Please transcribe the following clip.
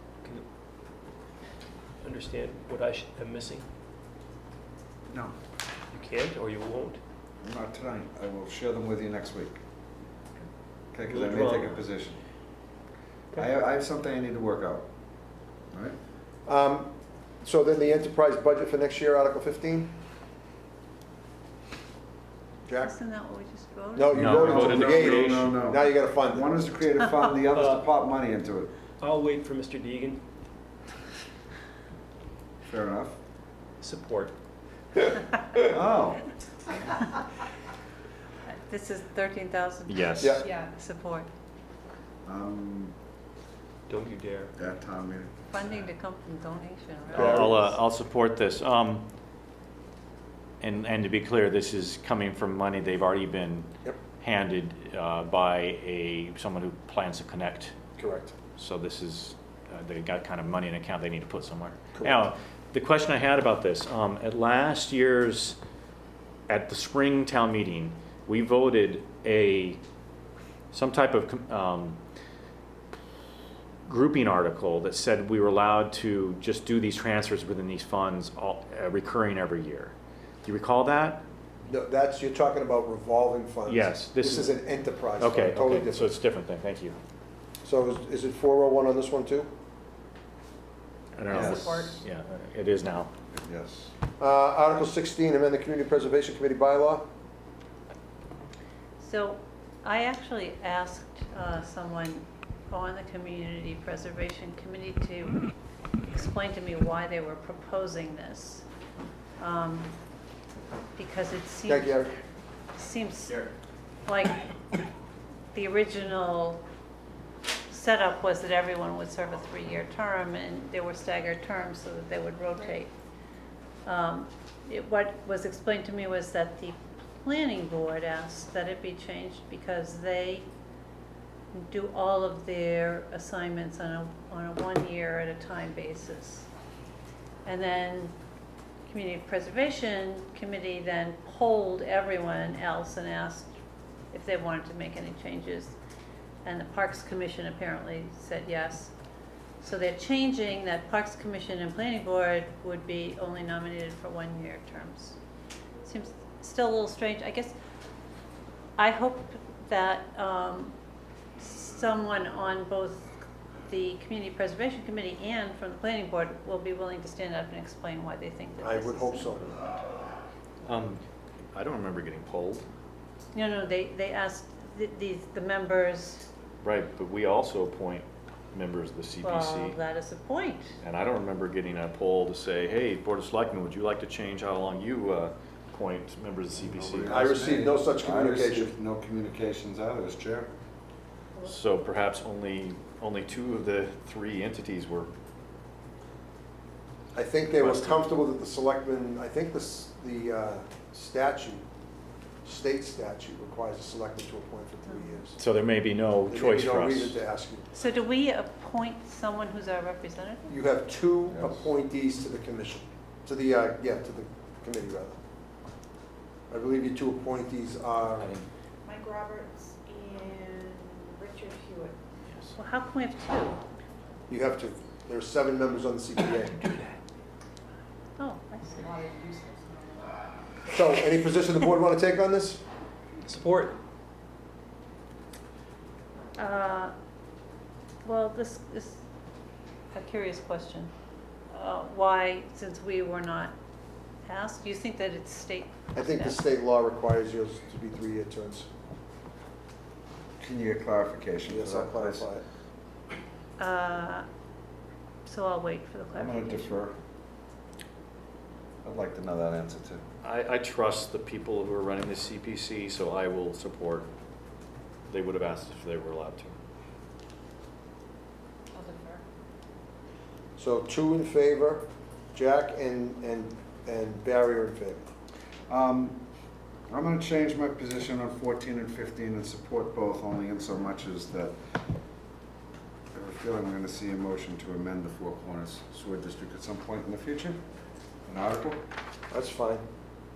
can understand what I should, am missing? No, You can't, or you won't? I'm not tonight. I will share them with you next week. Okay, because I Lead may take a role. position. I have, I have something I need to work out. All right? Um, So then the enterprise budget for next year, Article 15? Jack? Isn't that what we just voted? No, you No, No, voted voted to no, create it. No, no, Now no. you gotta fund One it. is to create a fund, the other is to pop money into it. I'll wait for Mr. Deegan. Fair enough. Support. Oh, This is thirteen thousand. Yes. Yeah. Yeah. Support, um, Don't you dare. that town meeting. funding to come from donation, I'll, right? I'll, uh, I'll support this. Um, and, and to be clear, this is coming from money they've already been Yep. handed, uh, by a, someone who plans to connect. Correct. So this is, uh, they got kind of money in account they need to put somewhere. Correct. Now, the question I had about this, um, at last year's, at the spring town meeting, we voted a, some type of, com- um, grouping article that said we were allowed to just do these transfers within these funds all, uh, recurring every year. Do you recall that? No, that's, you're talking about revolving funds. Yes, this This is is- an enterprise fund, Okay, totally okay, so different. it's a different thing, thank you. So is- is it 401 on this one too? I don't know. Yes. Support. Yeah, it is now. Yes. Uh, Article 16, amend the Community Preservation Committee bylaw? So I actually asked uh, someone on the Community Preservation Committee to explain to me why they were proposing this. Um, Because it seems. Thank you, Eric. seems like the original setup was that everyone would serve a three-year term, and there were staggered terms so that they would rotate. Um, it- What was explained to me was that the planning board asked that it be changed because they do all of their assignments on a, on a one-year at a time basis. And then Community Preservation Committee then polled everyone else and asked if they wanted to make any changes. And the Parks Commission apparently said yes. So they're changing that Parks Commission and Planning Board would be only nominated for one-year terms. Seems still a little strange. I guess, I hope that um, someone on both the Community Preservation Committee and from the Planning Board will be willing to stand up and explain why they think that I this would is- hope so. Um, I don't remember getting polled. No, no, they, they asked the, the, the members, Right, but we also appoint members of the well, CPC. that is the point. And I don't remember getting a poll to say, hey, Board of Selectmen, would you like to change how long you uh, appoint members of the I CPC? received no such I received communication. No communications out of this chair. So perhaps only, only two of the three entities were, I think they were comfortable that the selectmen, I think this, the uh, statute, state statute requires the selectmen to appoint for three years. so there may be no There may be choice for No reason us. to ask you. So do we appoint someone who's our representative? You have two Yes. appointees to the commission, to the, uh, yeah, to the committee rather. I believe your two appointees are, I think- Mike Roberts and Richard Hewitt. yes. Well, how can we have two? you have to, there are seven members on the CPA. Oh, I see. So any position the board want to take on this? Support. Uh, Well, this is a curious question. Uh, Why, since we were not asked, you think that it's state? I think the Yeah. state law requires yours to be three-year terms. Can you get clarification? Yes, for I'll that, please? clarify it. Uh, So I'll wait for the I'm clarification. gonna defer. I'd like to know that answer too. I, I trust the people who are running the CPC, so I will support. They would have asked if they were allowed to. So two in favor, Jack and, and, and Barry are in favor. Um, I'm gonna change my position on fourteen and fifteen and support both only in so much as that I have a feeling I'm gonna see a motion to amend the Four Corners Sewer District at some point in the future, an article. That's fine.